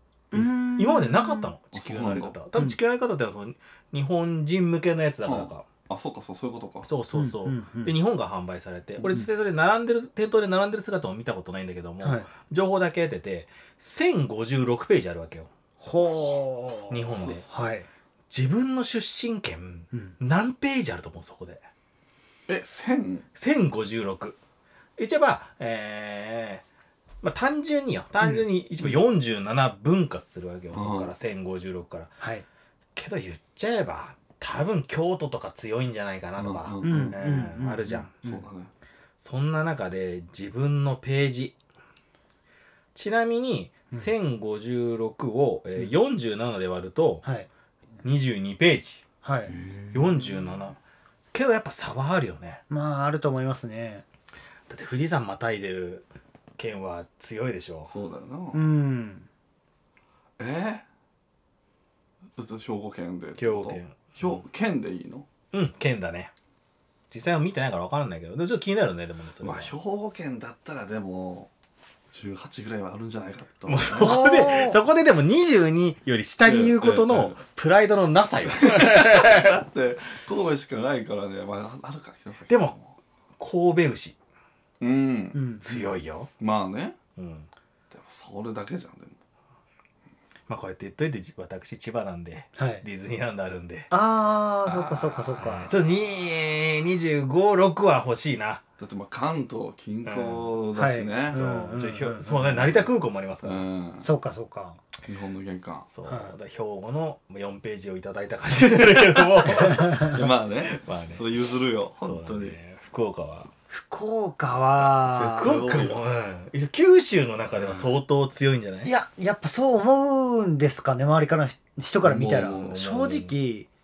今までなかったの地球の歩きあそう方多分地球の歩き方ってのはその日本人向けのやつだからか、あそうかそうそういうことかそうそうそう、んんんで日本が販売されて、俺実際それ並んでる店頭で並んでる姿も見たことないんだけども、はい情報だけ出て1056ページあるわけよほう日本ではい、自分の出身県うん、何ページあると思うそこでえ千1056一応まあえーまあ単純によ単純に一応47分割するわけよ、うんそこから1056からはいけど言っちゃえば多分京都とか強いんじゃないかなとか、ううんんうんねうんあるじゃんそうだねそんな中で自分のページちなみにうん1056を、えー47で割るとはい22ページはい47けどやっぱ差はあるよねまああると思いますねだって富士山またいでる県は強いでしょそうだようなんえちょっと兵庫県でって兵こ庫と県兵県でいいのうん県だね実際は見てないから分かんないけどでもちょっと気になるねでもねそれまはあ兵庫県だったらでも18ぐらいはあるんじゃないかともうそこおーでそこででも22より下に言うことうんうんうのんプライドのなさよだって神戸しかないからね、まあ、あるか北崎でも神戸牛うん、うん強いよ、まあねうん、でもそれだけじゃんでもまあこうやって言っといてじ私千葉なんではいディズニーランドあるんでああそっかそっかそっはかいちょっと256は欲しいな、だってまあ関東近郊だしね、はいそうんうちょひうんうんうょんそうね成田空港もありますうから、んそっかそっか日本の玄関そう、はいだから兵庫の4ページをいただいた感じになるけどもまあね まあねそれ譲るよそう本当に、だね福岡は福岡は福岡福岡も、うん九州の中では相当強いんじゃないいややっぱそう思うんですかね周りからの人から見たら思う思う正直